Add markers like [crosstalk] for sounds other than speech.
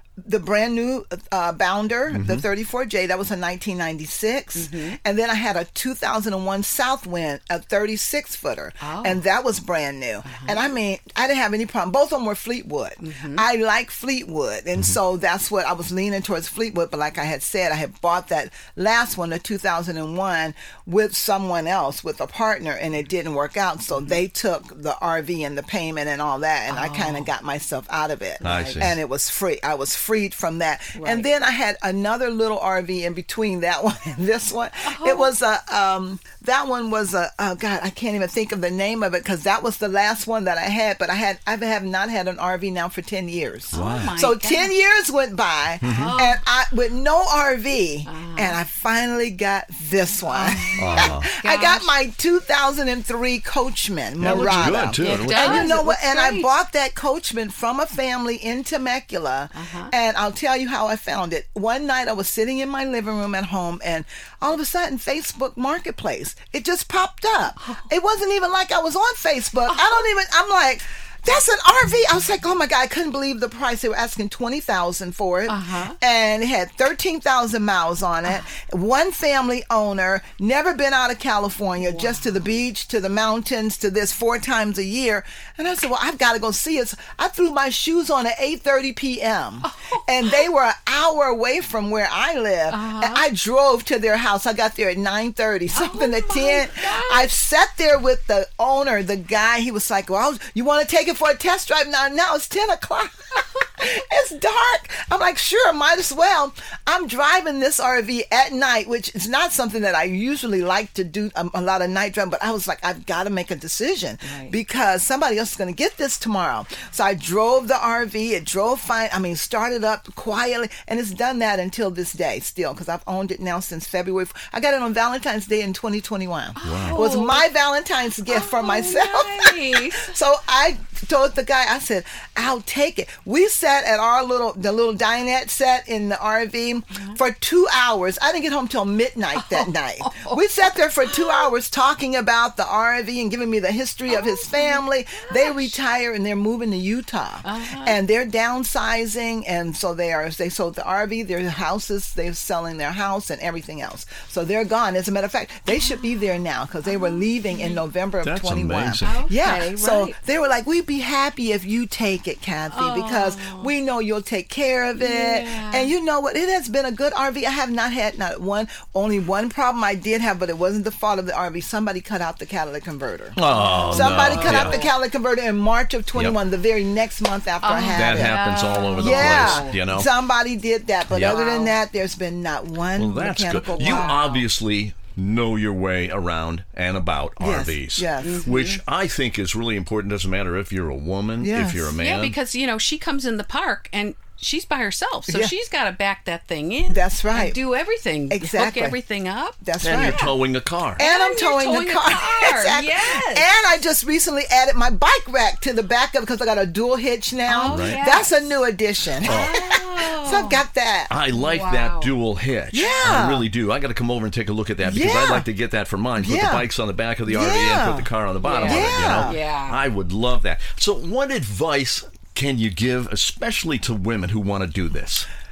The brand new uh, Bounder, the 34J, that was in 1996. And then I had a 2001 Southwind, a 36 footer. And that was brand new. Mm-hmm. And I mean, I didn't have any problem. Both of them were Fleetwood. I like Fleetwood. And Mm-hmm. so that's what I was leaning towards Fleetwood. But like I had said, I had bought that last one, the 2001, with someone else, with a partner, and it didn't work out. Mm-hmm. So they took the RV and the payment and all that. And I kind of got myself out of it. Oh. I see. And it was free. I was freed from that. Right. And then I had another little RV in between that [laughs] one and this one. Oh. It was a, um, that one was a, oh God, I can't even think of the name of it because that was the last one that I had. But I had, I have not had an RV now for 10 years. Oh my So God. 10 years went by and I with no RV and I finally got this one. [laughs] I got Gosh. my 2003 Coachman That looks Murata. good, too. It It looks- does. And you know It what? looks And I great. bought that coachman from a family in Temecula. Uh-huh. And I'll tell you how I found it. One night I was sitting in my living room at home, and all of a sudden, Facebook Oh. Marketplace, it just popped up. It wasn't even like I was on Facebook. I don't even, I'm like, that's an RV. I was like, oh my god, I couldn't believe the price. They were asking twenty thousand for it, Uh-huh. and it had thirteen thousand miles on it. One family owner, never been out of California, just to the beach, to the mountains, to this four times a year. And I said, well, I've got to go see it. So I threw my shoes on at eight thirty p.m. and they were an hour away from where I live. And I drove to their house. I got there at nine thirty, something at ten. I sat there with the owner, the guy. He was like, "Well, you want to take it for a test drive now? Now it's ten o'clock. [laughs] it's dark." I'm like, "Sure, might as well." I'm driving this RV at night, which is not something that I usually like to do um, a lot of night driving. But I was like, "I've got to make a decision Right. because somebody else is going to get this tomorrow." So I drove the RV. It drove fine. I mean, started up quietly, and it's done that until this day still because I've owned it now since February. I got it on Valentine's Day in 2021. It was my Valentine's gift for Oh, myself. [laughs] nice. so I told the guy, I said, I'll take it. We sat at our little, the little dinette set in the RV for two hours. I didn't get home till midnight that night. We sat there for two hours talking about the RV and giving me the history of his family. They retire and they're moving to Utah and they're downsizing. And so they are, they sold the RV, their houses, they're selling their house and everything else. So they're gone. As a matter of fact, they should be there now because they were leaving in November of That's 21. amazing. Yeah. Okay, So right. they were like, we'd be happy if you take it, Kathy, because we know you'll take care of it. Yeah. And you know what? It has been a good RV. I have not had not one, only one problem I did have, but it wasn't the fault of the RV. Somebody cut out the catalytic converter. Oh, Somebody no. cut yeah. out the catalytic converter in March of 21, the very next month after Oh. I had That it. happens all over the Yeah, place, you know. somebody did that, but Yep. other than that, there's been not one Well, that's good. mechanical. You problem. obviously know your way around and about Yes, RVs, yes. Mhm. which I think is really important. Doesn't matter if you're a woman, Yes. if you're a man. Yeah, because you know she comes in the park and she's by herself, so Yeah. she's got to back that thing in. That's and right. do everything, Exactly. hook everything up. That's and right. you're towing a car. and I'm And you're towing, towing the a car. [laughs] car, Exactly. yes. And I just recently added my bike rack to the back of because I got a dual hitch now. Oh, Right. That's a new addition. [laughs] so I've got that. I like Wow. that dual hitch. I Yeah. really do. I got to come over and take a look at that because Yeah. I'd like to get that for mine. Put Yeah. the bikes on the back of the RV Yeah. and put the car on the bottom Yeah. of it. You know? Yeah. I would love that. So, what advice can you give, especially to women who want to do this?